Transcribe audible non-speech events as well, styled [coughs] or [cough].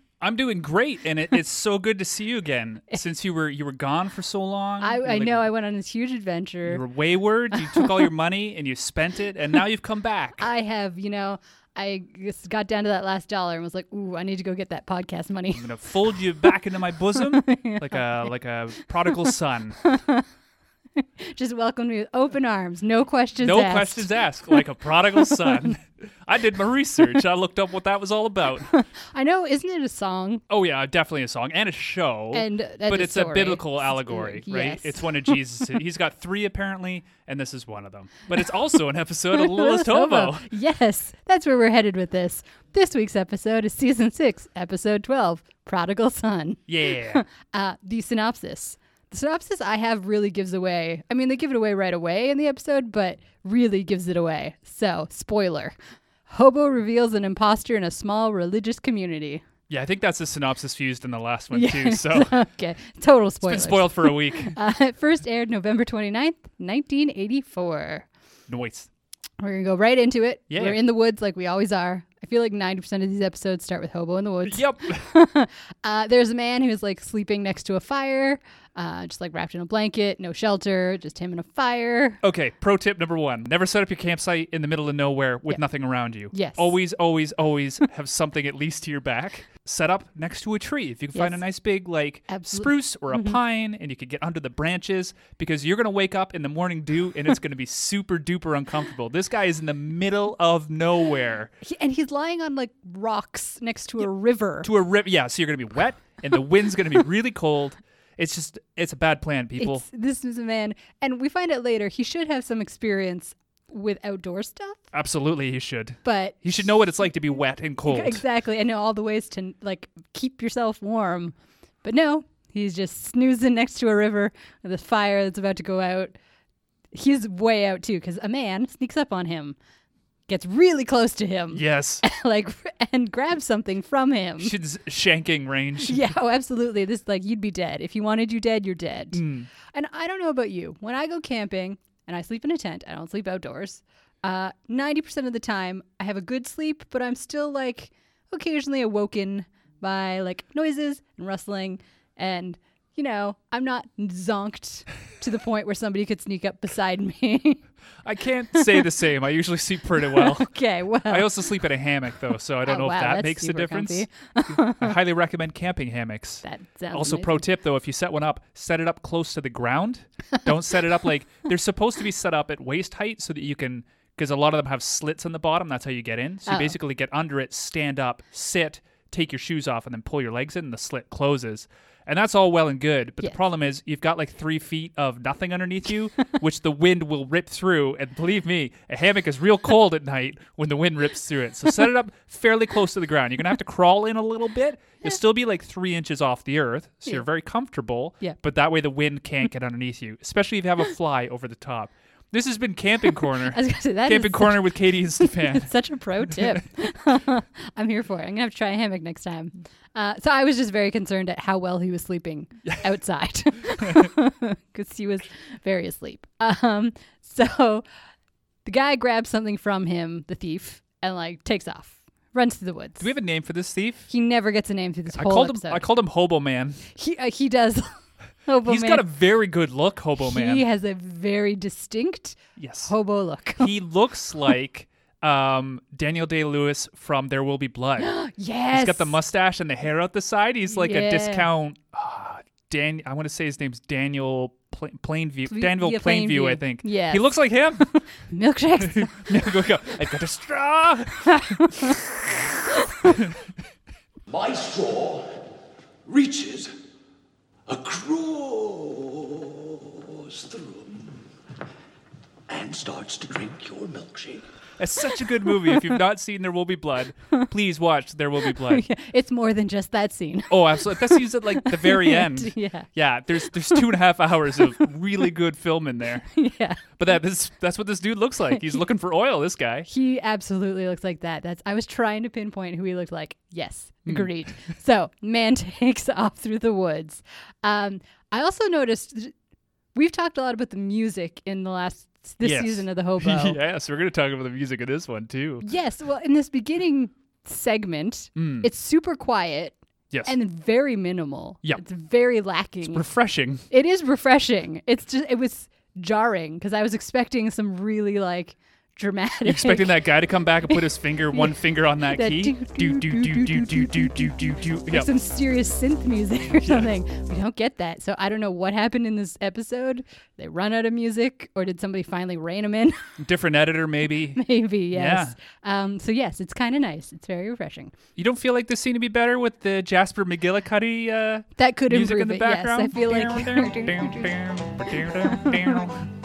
I'm doing great, and it, it's so good to see [laughs] you again. Since you were you were gone for so long, I, you were, I like, know I went on this huge you adventure. were wayward. You took all your money and you spent it, and now you've come back. I have, you know, I just got down to that last dollar and was like, ooh, I need to go get that podcast money. I'm gonna fold you back into [laughs] my bosom like a like a prodigal son. [laughs] just welcomed me with open arms, no questions No asked. questions asked, like a prodigal son. I did my research. I looked up what that was [laughs] all about. I know, isn't it a song? Oh yeah, definitely a song and a show. And uh, and Oh, but it's story. a biblical It's- allegory, yes. right? It's one [laughs] of Jesus. He's got three apparently, and this is one of them. But it's also an [laughs] episode of Littlest Hobo. Yes, that's where we're headed with this. This week's episode is season six, episode 12 Prodigal Son. [laughs] Yeah. Uh, the synopsis. The synopsis I have really gives away. I mean, they give it away right away in the episode, but really gives it away. So, spoiler Hobo reveals an imposter in a small religious community. [laughs] Yeah, I think that's the synopsis used in the last one too. Yes. So it's okay, total been spoiler. spoiled for a [laughs] week. Uh, it first aired November 29th, 1984. Noise. We're going to go right into it. Yeah. We're in the woods like we always are. I feel like 90% of these episodes start with Hobo in the Woods. Yep. Uh, there's a man who's like sleeping next to a fire, uh, just like wrapped in a blanket, no shelter, just him and a fire. Okay. Pro tip number one: Never set up your campsite in the middle of nowhere with nothing around you. Yes. Always, [laughs] always, always have something at least to your back. Set up next to a tree if you can find Yes. a Mm-hmm. nice big like Absol- spruce or a pine, and you can get under the branches because you're gonna wake up in the morning dew and it's [laughs] gonna be super duper uncomfortable. This guy is in the middle of nowhere. He, and he's lying on like rocks next to a river. to a river. Yeah, so you're gonna be wet, and the wind's gonna be really cold. It's just it's a bad plan, people. It's, this is a man, and we find out later he should have some experience with outdoor stuff, Absolutely, he should. but He should know what it's like to be wet and cold. exactly, I know all the ways to like keep yourself warm, but no, he's just snoozing next to a river with a fire that's about to go out. He's way out too because a man sneaks up on him, gets really close to him. Yes, [coughs] like [laughs] and grab something from him. [laughs] should shanking range. yeah, oh, absolutely. This like you'd be dead if he wanted you dead. You're dead. Mm. And I don't know about you. When I go camping and I sleep in a tent, I don't sleep outdoors. uh, Ninety percent of the time, I have a good sleep, but I'm still like occasionally awoken by like noises and rustling, and you know I'm not zonked to the point where somebody could sneak up beside me. [laughs] I can't say the same. I usually sleep pretty well. okay, well, I also sleep in a hammock though, so I don't Oh, know wow, if that that's makes a super difference. comfy. I highly recommend camping hammocks. that sounds Also, amazing. pro tip though, if you set one up, set it up close to the ground. Don't set it up like they're supposed to be set up at waist height so that you can, because a lot of them have slits on the bottom. That's how you get in. So you Oh. basically get under it, stand up, sit, take your shoes off, and then pull your legs in, and the slit closes. And that's all well and good, but Yes. the problem is you've got like three feet of nothing underneath you, [laughs] which the wind will rip through. And believe me, a hammock is real cold at night when the wind rips through it. So set it up fairly close to the ground. You're gonna have to crawl in a little bit. You'll still be like three inches off the earth, so you're very comfortable. Yeah. But that way the wind can't get underneath you, especially if you have a fly over the top. This has been Camping Corner. I was gonna say [laughs] that is Camping such- Corner with [laughs] Katie and Stefan. It's such a pro [laughs] tip. [laughs] I'm here for it. I'm gonna have to try a hammock next time. Uh, so I was just very concerned at how well he was [laughs] sleeping outside because he was very asleep. Um, so the guy grabs something from him, the thief, and like takes off, runs through the woods. Do we have a name for this thief? he never gets a name through this I whole called episode. him I called him Hobo Man. he uh, he does. [laughs] Hobo He's man. got a very good look, Hobo Man. He has a very distinct [laughs] yes. hobo look. he looks like um, Daniel Day Lewis from There Will [gasps] Be Blood. yes, He's got the mustache and the hair out the side. He's like Yeah. a discount. Uh, Dan, I want to say his name's Daniel Pla- Plainview. Pl- Daniel yeah, Plainview, I Plainview. think. Yes. he looks [laughs] like him. [laughs] milkshakes. [laughs] Go, go. I got a straw. My straw reaches across the room and starts to drink your milkshake. It's such a good movie. If you've not seen There Will Be [laughs] Blood, please watch There Will Be Blood. Yeah, it's more than just that scene. [laughs] Oh, absolutely. That seems at like the very end. Yeah. Yeah. There's there's two and a half [laughs] hours of really good film in there. yeah. But that this that's what this dude looks like. He's looking for oil. This guy. He absolutely looks like that. That's I was trying to pinpoint who he looked like. Yes, Hmm. agreed. so man [laughs] takes off through the woods. Um, I also noticed we've talked a lot about the music in the last this Yes. season of [laughs] the Hobo. yes, we're gonna talk about the music of this one too. Yes, well, in this beginning segment, Hmm. it's super quiet Yes. and very minimal. Yep. it's very lacking. [laughs] [laughs] refreshing. It is refreshing. It's just it was jarring because I was expecting some really like dramatic. Expecting that guy to come back and put his [laughs] finger, one finger on that That key. do- Do do do do do do do do do. like Yeah. some serious synth music or something. We don't get that. So I don't know what happened in this episode. They run out of music, or did somebody finally rein them in? [laughs] Different editor, maybe. Maybe, yes. Um, so, yes, it's kind of nice. It's very refreshing. You don't feel like this scene to be better with the Jasper McGillicuddy uh, That could music in improve the it. background? Yes, I feel [laughs] like